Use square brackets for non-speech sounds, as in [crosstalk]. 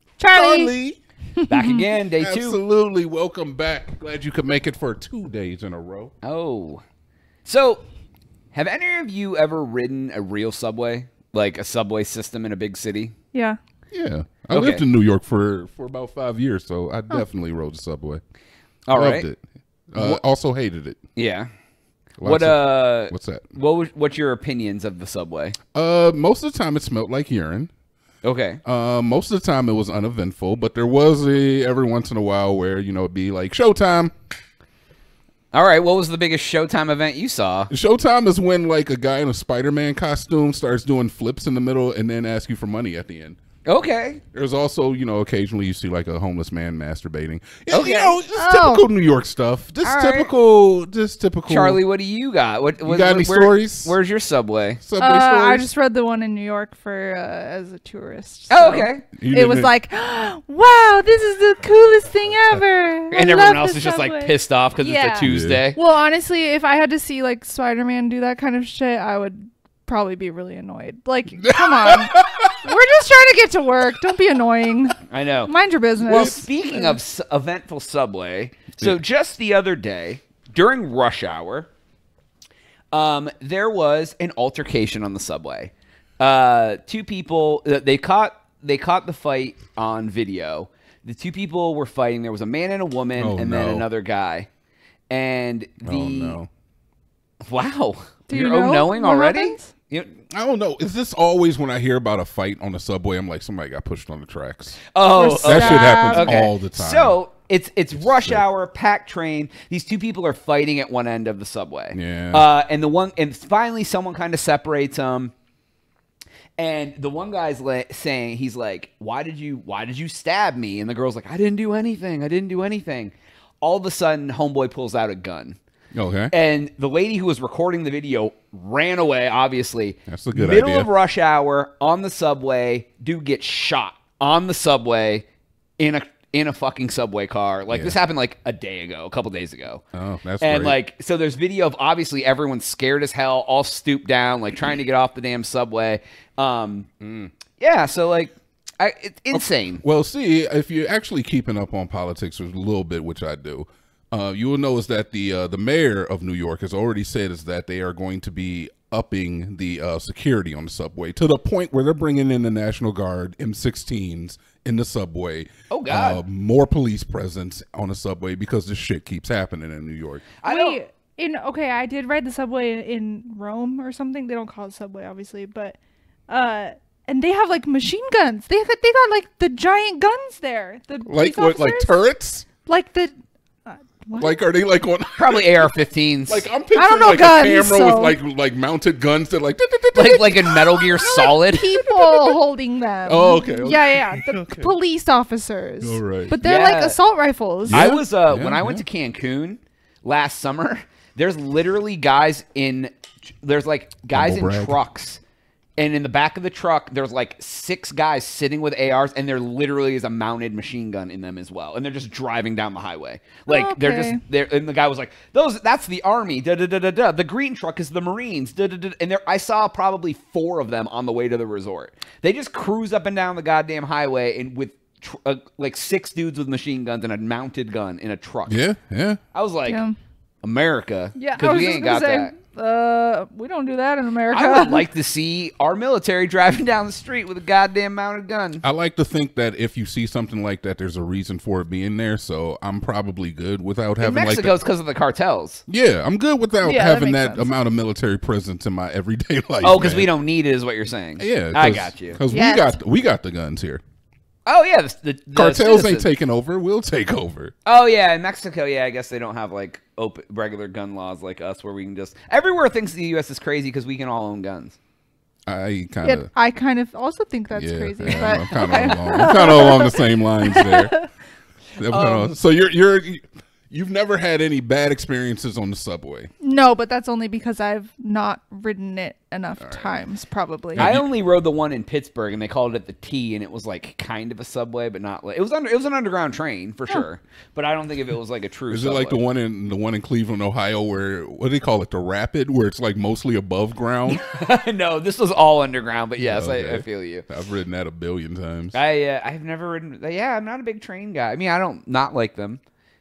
Charlie. Charlie. [laughs] Back again, day two. Absolutely, welcome back. Glad you could make it for two days in a row. Oh. So, have any of you ever ridden a real subway? Like a subway system in a big city? Yeah. Yeah, I Okay. lived in New York for for about five years, so I definitely rode the subway. All Loved right. it. Uh, also hated it. Yeah. Lots what of- uh What's that? what was, what's your opinions of the subway? Uh, most of the time it smelled like urine. Okay. Uh, most of the time it was uneventful, but there was a every once in a while where you know it'd be like showtime. All right, what was the biggest Showtime event you saw? Showtime is when like a guy in a Spider-Man costume starts doing flips in the middle and then ask you for money at the end. Okay. There's also, you know, occasionally you see like a homeless man masturbating. Okay. You know, just Oh. typical New York stuff. Just All right. typical, just typical. Charlie, what do you got? What, what got any where- stories? Where's your subway? Subway Uh, I just read the one in New York for uh, as a tourist. Oh, okay. It was like, [gasps] wow, this is the coolest thing [laughs] ever. I And everyone love else the is just like pissed off because Yeah. it's a Tuesday. Well, honestly, if I had to see like Spider-Man do that kind of shit, I would probably be really annoyed. Like, come on, [laughs] we're just trying to get to work. Don't be annoying. I know. Mind your business. Well, speaking of s- eventful subway, so just the other day during rush hour, um, there was an altercation on the subway. Uh, two people uh, they caught they caught the fight on video. The two people were fighting. There was a man and a woman, Oh, and then no. another guy. And the oh no. wow, Do you're you know knowing what already. happens? You- I don't know. Is this always when I hear about a fight on the subway? I'm like, somebody got pushed on the tracks. oh, That Stop. shit happens Okay. all the time. So it's it's rush sick. hour, packed train. These two people are fighting at one end of the subway. Yeah. Uh, and the one and finally someone kind of separates them. And the one guy's la- saying he's like, "Why did you Why did you stab me?" And the girl's like, "I didn't do anything. I didn't do anything." All of a sudden, homeboy pulls out a gun. Okay. And the lady who was recording the video ran away, obviously. That's a good Middle idea. of rush hour on the subway, dude gets shot on the subway in a in a fucking subway car. Like Yeah. this happened like a day ago, a couple days ago. Oh, that's and great. like so there's video of obviously everyone scared as hell, all stooped down, like trying to get off the damn subway. Um Mm. yeah, so like I, it's insane. Well, see, if you're actually keeping up on politics a little bit, which I do, uh, you will know is that the uh, the mayor of New York has already said is that they are going to be upping the uh, security on the subway to the point where they're bringing in the National Guard M16s in the subway. Oh, God. Uh, more police presence on the subway because this shit keeps happening in New York. I don't in okay, I did ride the subway in Rome or something. They don't call it subway, obviously, but uh, and they have like machine guns. They got they got like the giant guns there. The Like police what? Like turrets? Like the what? Like are they like on? [laughs] probably AR-15s. Like I'm picturing know like guns, a camera so- with like like mounted guns that like. [laughs] like like in Metal Gear [laughs] Solid. people holding them. Oh, okay, okay. Yeah, yeah, the police officers. All right. But they're Yeah. like assault rifles. I was uh yeah, when I went to Cancun last summer. There's literally guys in there's like guys Humble in brag. trucks, and in the back of the truck there's like six guys sitting with ARs, and there literally is a mounted machine gun in them as well, and they're just driving down the highway. Like they're just there, and the guy was like, "Those that's the army." Da da da da da. The green truck is the Marines. Da da da. And there, I saw probably four of them on the way to the resort. They just cruise up and down the goddamn highway and with. Tr- uh, like six dudes with machine guns and a mounted gun in a truck. Yeah, yeah. I was like, Yeah. America, Yeah, because we ain't got say, that. Uh, we don't do that in America. I would [laughs] like to see our military driving down the street with a goddamn mounted gun. I like to think that if you see something like that, there's a reason for it being there. So I'm probably good without having like. Mexico, The, it's because of the cartels. yeah, I'm good without Yeah, having makes that amount of military presence in my everyday [laughs] life. Oh, because we don't need it, is what you're saying. Yeah, I got you. Because Yes. we got we got the guns here. Oh yeah, the, the, the Cartels citizens- ain't taking over. We'll take over. Oh yeah, in Mexico, yeah, I guess they don't have like open regular gun laws like us, where we can just everywhere thinks the U.S. is crazy because we can all own guns. I kind Yeah, of. I kind of also think that's yeah, crazy. yeah, I'm but kind of okay. along, I'm kind of along the same lines there. [laughs] Um, so you're you're You've never had any bad experiences on the subway. No, but that's only because I've not ridden it enough times, probably. I only rode the one in Pittsburgh, and they called it the T, and it was like kind of a subway, but not like it was under. It was an underground train for sure, but I don't think if it was like a true. Is it like the one in the one in Cleveland, Ohio, where what do they call it, the Rapid, where it's like mostly above ground? [laughs] no, this was all underground, but yes, I, I feel you. I've ridden that a billion times. I uh, I've never ridden. Yeah, I'm not a big train guy. I mean, I don't not like them,